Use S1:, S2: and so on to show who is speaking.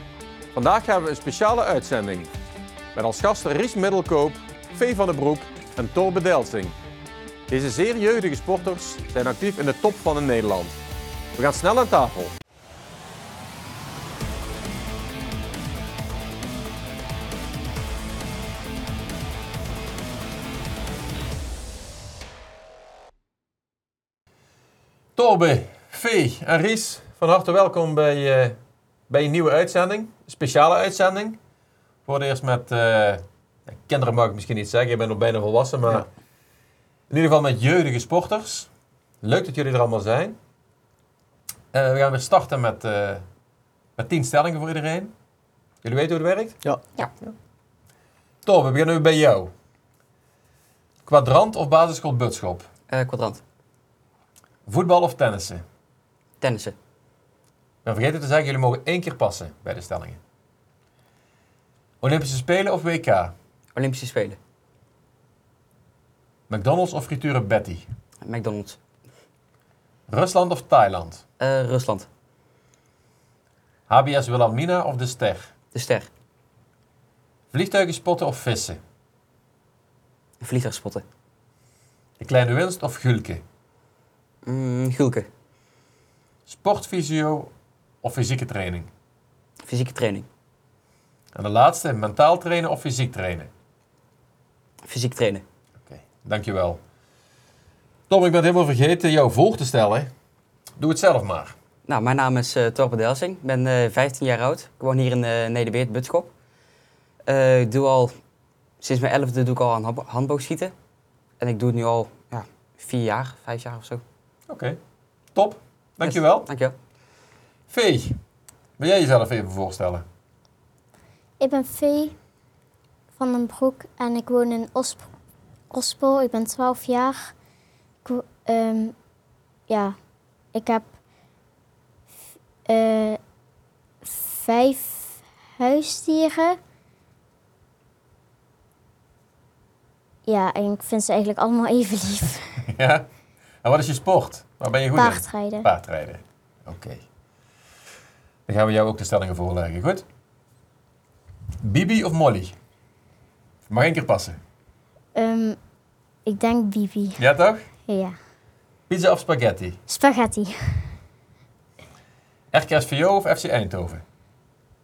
S1: Vandaag hebben we een speciale uitzending met als gasten Ries Middelkoop, Vee van den Broek en Torbe Delsing. Deze zeer jeugdige sporters zijn actief in de top van in Nederland. We gaan snel aan tafel. Torbe, Vee en Ries, van harte welkom bij, eh, bij een nieuwe uitzending. Een speciale uitzending. Voor het eerst met, eh, ja, kinderen mag ik misschien niet zeggen, je bent nog bijna volwassen, maar
S2: Ja.
S1: in ieder geval met jeugdige sporters. Leuk dat jullie er allemaal zijn. Eh, we gaan weer starten met, eh met tien stellingen voor iedereen. Jullie weten hoe het werkt?
S2: Ja.
S3: Ja.
S1: Torbe, we beginnen weer bij jou. Kwadrant of basisschool Butschop?
S3: Eh, kwadrant.
S1: Voetbal of tennissen?
S3: Tennissen.
S1: Dan vergeet het te zeggen, jullie mogen één keer passen bij de stellingen. Olympische Spelen of WK?
S3: Olympische Spelen.
S1: McDonald's of frituur Betty?
S3: McDonald's.
S1: Rusland of Thailand?
S3: Eh, Rusland.
S1: HBS Wilhelmina of De Ster?
S3: De Ster.
S1: Vliegtuigen spotten of vissen?
S3: Vliegtuig spotten.
S1: De Kleine Winst of Gulke?
S3: Mm, Gulke.
S1: Sportvisio of fysieke training?
S3: Fysieke training.
S1: En de laatste, mentaal trainen of fysiek trainen?
S3: Fysiek trainen.
S1: Oké, dankjewel. Tom, ik ben helemaal vergeten jou voor te stellen. Doe het zelf maar.
S3: Nou, mijn naam is eh Torben Delsing. Ik ben eh, 15 jaar oud. Ik woon hier in eh Nederbeert, Butschop. Eh, ik doe al, sinds mijn 11e doe ik al aan hand- handboogschieten. En ik doe het nu al ja, vier jaar, vijf jaar of zo.
S1: Oké, top. Dankjewel.
S3: Yes, Dankjewel.
S1: Vee, wil jij jezelf even voorstellen?
S4: Ik ben Vee van den Broek en ik woon in Osp Ospel. Ik ben 12 jaar. Ik, wo- ehm, ja, ik heb eh, vijf huisdieren. Ja, en ik vind ze eigenlijk allemaal even lief.
S1: Ja. En wat is je sport? Waar ben je goed
S4: Paardrijden.
S1: in? Paardrijden. Oké. Dan gaan we jou ook de stellingen voorleggen, goed? Bibi of Molly? Mag één keer passen.
S4: Ehm, ik denk Bibi.
S1: Ja toch?
S4: Ja.
S1: Pizza of spaghetti?
S4: Spaghetti.
S1: RKSVO of FC Eindhoven?